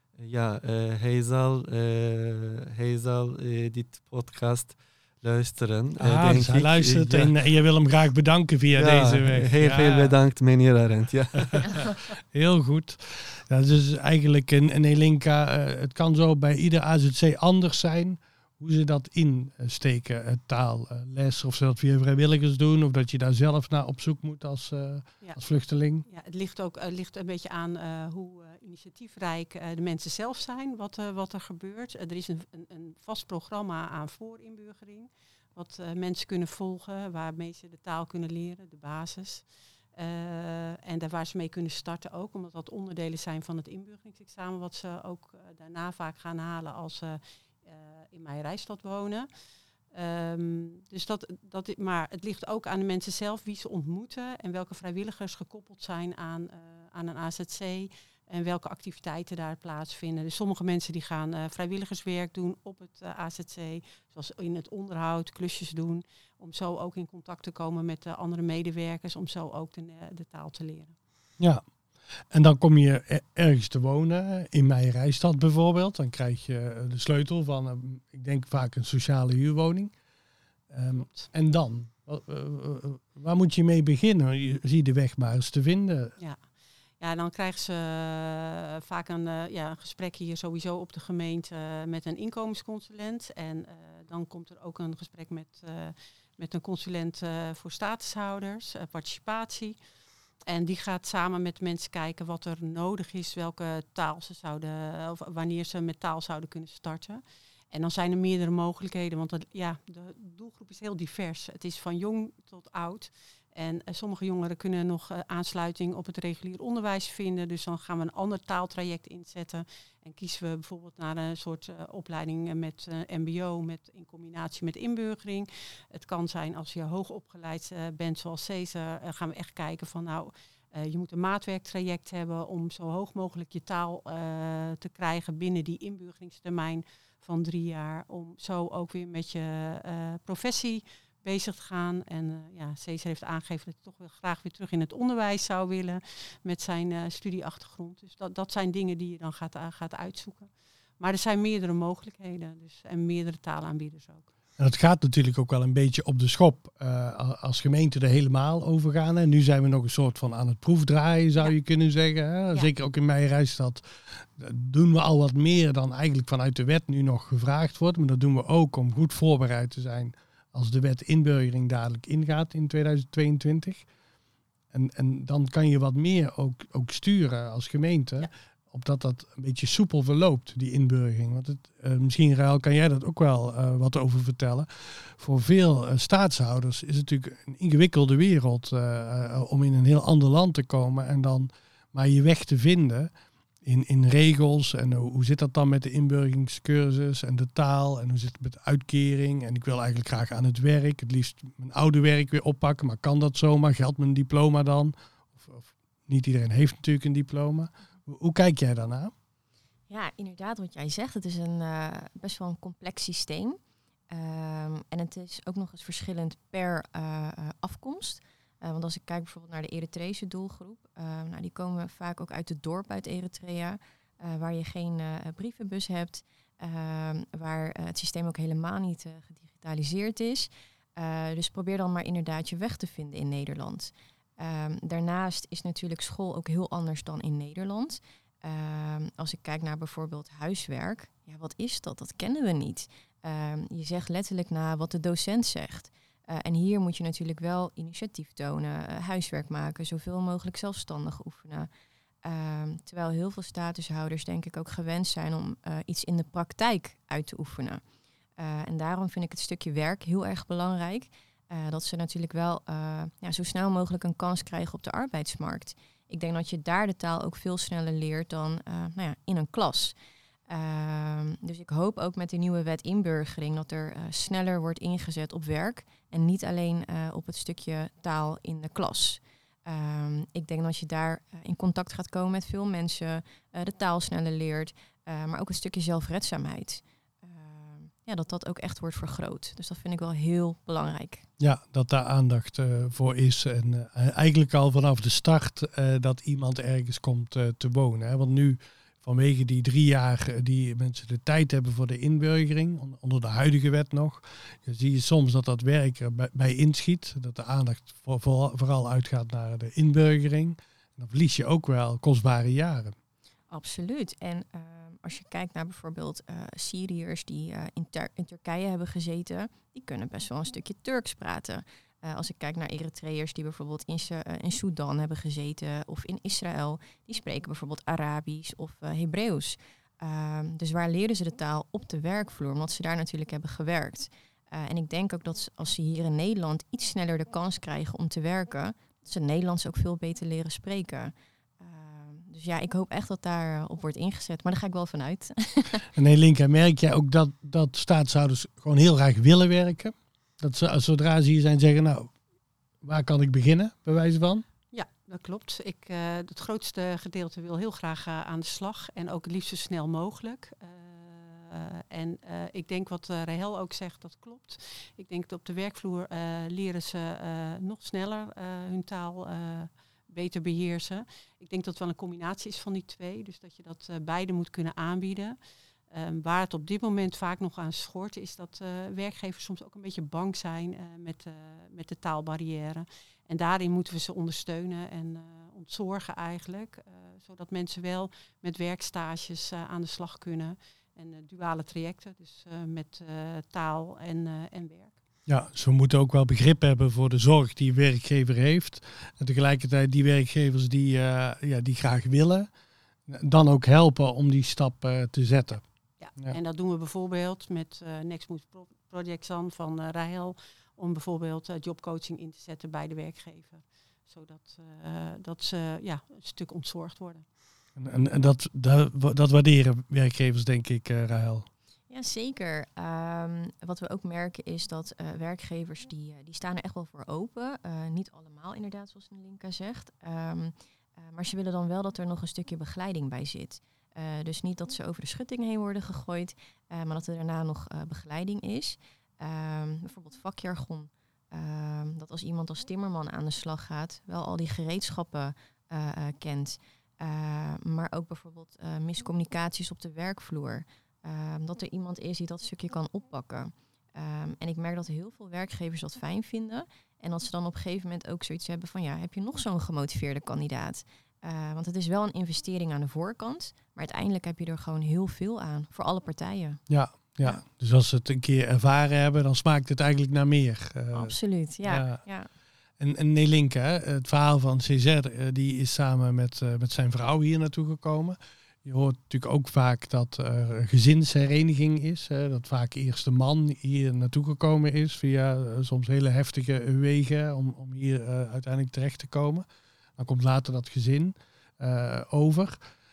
Ja, hij zal, hij zal dit podcast luisteren. Ah, dus hij luistert ja. en je wil hem graag bedanken via ja, deze weg. Heel ja. veel bedankt, meneer Arendt. Ja. heel goed. Dat is dus eigenlijk een, een Elinka. het kan zo bij ieder AZC anders zijn hoe ze dat insteken, het taalles, of ze dat via vrijwilligers doen, of dat je daar zelf naar op zoek moet als, uh, ja. als vluchteling. Ja, het ligt ook uh, ligt een beetje aan uh, hoe initiatiefrijk de mensen zelf zijn, wat, wat er gebeurt. er is een, een, vast programma aan voorinburgering, wat mensen kunnen volgen, waarmee ze de taal kunnen leren, de basis. en daar waar ze mee kunnen starten ook, omdat dat onderdelen zijn van het inburgeringsexamen, wat ze ook daarna vaak gaan halen als in mijn reisstad wonen. Ehm, dus dat, dat, maar het ligt ook aan de mensen zelf wie ze ontmoeten en welke vrijwilligers gekoppeld zijn aan, aan een AZC en welke activiteiten daar plaatsvinden. Dus sommige mensen die gaan uh, vrijwilligerswerk doen op het uh, eh, AZC, zoals in het onderhoud, klusjes doen, om zo ook in contact te komen met de andere medewerkers, om zo ook de, de taal te leren. Ja, en dan kom je ergens te wonen, in mijn rijstad bijvoorbeeld. Dan krijg je de sleutel van, ik denk vaak een sociale huurwoning. Um, en dan? waar moet je mee beginnen? Je ziet de weg maar eens te vinden. Ja. Ja, dan krijgen ze uh, vaak een, uh, ja, een gesprek hier sowieso op de gemeente met een inkomensconsulent. En dan komt er ook een gesprek met, met een consulent voor statushouders, participatie. En die gaat samen met mensen kijken wat er nodig is, welke taal ze zouden, of wanneer ze met taal zouden kunnen starten. En dan zijn er meerdere mogelijkheden, want dat, ja, de doelgroep is heel divers. Het is van jong tot oud. En uh, sommige jongeren kunnen nog uh, aansluiting op het regulier onderwijs vinden. Dus dan gaan we een ander taaltraject inzetten. En kiezen we bijvoorbeeld naar een soort uh, opleiding met MBO met, in combinatie met inburgering. Het kan zijn als je hoogopgeleid bent, zoals Cesar, gaan we echt kijken van nou. je moet een maatwerktraject hebben om zo hoog mogelijk je taal te krijgen binnen die inburgeringstermijn van drie jaar. Om zo ook weer met je professie bezig te gaan. En uh, ja, Cesar heeft aangegeven dat hij toch wel graag weer terug in het onderwijs zou willen met zijn uh, studieachtergrond. Dus dat, dat zijn dingen die je dan gaat, uh, gaat uitzoeken. Maar er zijn meerdere mogelijkheden dus, en meerdere taalaanbieders ook. En het gaat natuurlijk ook wel een beetje op de schop als gemeente er helemaal over gaan. En nu zijn we nog een soort van aan het proefdraaien, zou je kunnen zeggen. Hè? Zeker ook in mijn reisstad doen we al wat meer dan eigenlijk vanuit de wet nu nog gevraagd wordt. Maar dat doen we ook om goed voorbereid te zijn als de wet inburgering dadelijk ingaat in 2022. En, en dan kan je wat meer ook, ook sturen als gemeente. op dat dat een beetje soepel verloopt, die inburgering. Want het, uh, misschien, Rael, kan jij dat ook wel uh, wat over vertellen. Voor veel uh, staatshouders is het natuurlijk een ingewikkelde wereld om in een heel ander land te komen en dan maar je weg te vinden in, in regels. En hoe, zit dat dan met de inburgeringscursus en de taal en hoe zit het met uitkering? En ik wil eigenlijk graag aan het werk, het liefst mijn oude werk weer oppakken, maar kan dat zomaar? Geldt mijn diploma dan? Of, of niet iedereen heeft natuurlijk een diploma. Hoe kijk jij daarnaar? Ja, inderdaad, wat jij zegt. Het is een uh, best wel een complex systeem. Um, en het is ook nog eens verschillend per uh, afkomst. Uh, want als ik kijk bijvoorbeeld naar de Eritrese doelgroep, nou, die komen vaak ook uit het dorp uit Eritrea, waar je geen brievenbus hebt, ehm, waar het systeem ook helemaal niet gedigitaliseerd is. dus probeer dan maar inderdaad je weg te vinden in Nederland. Um, daarnaast is natuurlijk school ook heel anders dan in Nederland. Um, als ik kijk naar bijvoorbeeld huiswerk, ja, wat is dat? Dat kennen we niet. Je zegt letterlijk na wat de docent zegt. Uh, en hier moet je natuurlijk wel initiatief tonen, uh, huiswerk maken, zoveel mogelijk zelfstandig oefenen. terwijl heel veel statushouders denk ik ook gewend zijn om uh, iets in de praktijk uit te oefenen. en daarom vind ik het stukje werk heel erg belangrijk. Dat ze natuurlijk wel ja, zo snel mogelijk een kans krijgen op de arbeidsmarkt. Ik denk dat je daar de taal ook veel sneller leert dan nou ja, in een klas. Ehm, dus ik hoop ook met de nieuwe wet inburgering dat er sneller wordt ingezet op werk en niet alleen op het stukje taal in de klas. Um, ik denk dat je daar in contact gaat komen met veel mensen, de taal sneller leert, maar ook een stukje zelfredzaamheid ja, dat dat ook echt wordt vergroot. Dus dat vind ik wel heel belangrijk. Ja, dat daar aandacht voor is. En eigenlijk al vanaf de start dat iemand ergens komt te wonen. Hè? Want nu, vanwege die drie jaar die mensen de tijd hebben voor de inburgering, onder de huidige wet nog, zie je soms dat dat werk er bij, inschiet. Dat de aandacht voor, voor, vooral uitgaat naar de inburgering. Dan verlies je ook wel kostbare jaren. Absoluut. En als je kijkt naar bijvoorbeeld uh, Syriërs die in, in, Turkije hebben gezeten, die kunnen best wel een stukje Turks praten. Uh, als ik kijk naar Eritreërs die bijvoorbeeld in, in Sudan hebben gezeten of in Israël, die spreken bijvoorbeeld Arabisch of Hebreeuws. Ehm, dus waar leren ze de taal? Op de werkvloer, omdat ze daar natuurlijk hebben gewerkt. en ik denk ook dat als ze hier in Nederland iets sneller de kans krijgen om te werken, dat ze Nederlands ook veel beter leren spreken. Dus ja, ik hoop echt dat daar op wordt ingezet. Maar daar ga ik wel vanuit. en nee, Linka, merk jij ook dat, dat staatshouders gewoon heel graag willen werken? Dat ze zodra ze hier zijn zeggen, nou, waar kan ik beginnen, bij wijze van? Ja, dat klopt. Ik, uh, het grootste gedeelte wil heel graag uh, aan de slag. En ook het liefst zo snel mogelijk. Uh, en ik denk wat uh, ook zegt, dat klopt. Ik denk dat op de werkvloer leren ze nog sneller hun taal beter beheersen. Ik denk dat het wel een combinatie is van die twee. Dus dat je dat beide moet kunnen aanbieden. Um, waar het op dit moment vaak nog aan schort, is dat uh, werkgevers soms ook een beetje bang zijn uh, met, met de taalbarrière. En daarin moeten we ze ondersteunen en ontzorgen eigenlijk. zodat mensen wel met werkstages aan de slag kunnen. En duale trajecten, dus met taal en, en werk. Ja, ze moeten ook wel begrip hebben voor de zorg die werkgever heeft. En tegelijkertijd die werkgevers die, ja, die graag willen, dan ook helpen om die stap te zetten. Ja, ja, en dat doen we bijvoorbeeld met uh, Next Move Project van uh, Rahel, om bijvoorbeeld jobcoaching in te zetten bij de werkgever. Zodat dat ze ja, een stuk ontzorgd worden. En, en, en dat, dat, dat, waarderen werkgevers, denk ik, Rahel. Ja, zeker. Um, wat we ook merken is dat uh, werkgevers die, die staan er echt wel voor open. Uh, niet allemaal inderdaad, zoals Linka zegt. Um, maar ze willen dan wel dat er nog een stukje begeleiding bij zit. Dus niet dat ze over de schutting heen worden gegooid, maar dat er daarna nog begeleiding is. Um, bijvoorbeeld vakjargon. dat als iemand als timmerman aan de slag gaat, wel al die gereedschappen kent. maar ook bijvoorbeeld miscommunicaties op de werkvloer. Dat er iemand is die dat stukje kan oppakken. En ik merk dat heel veel werkgevers dat fijn vinden. En dat ze dan op een gegeven moment ook zoiets hebben van ja, heb je nog zo'n gemotiveerde kandidaat? Uh, want het is wel een investering aan de voorkant. Maar uiteindelijk heb je er gewoon heel veel aan voor alle partijen. Ja, ja. dus als ze het een keer ervaren hebben, dan smaakt het eigenlijk naar meer. Uh, Absoluut, ja. ja. ja. En, en Nelinke, het verhaal van CZ, uh, die is samen met, met zijn vrouw hier naartoe gekomen je hoort natuurlijk ook vaak dat er gezinshereniging is. Hè, dat vaak eerst de man hier naartoe gekomen is via eh, soms hele heftige wegen om, om hier eh, uiteindelijk terecht te komen. Dan komt later dat gezin eh, over.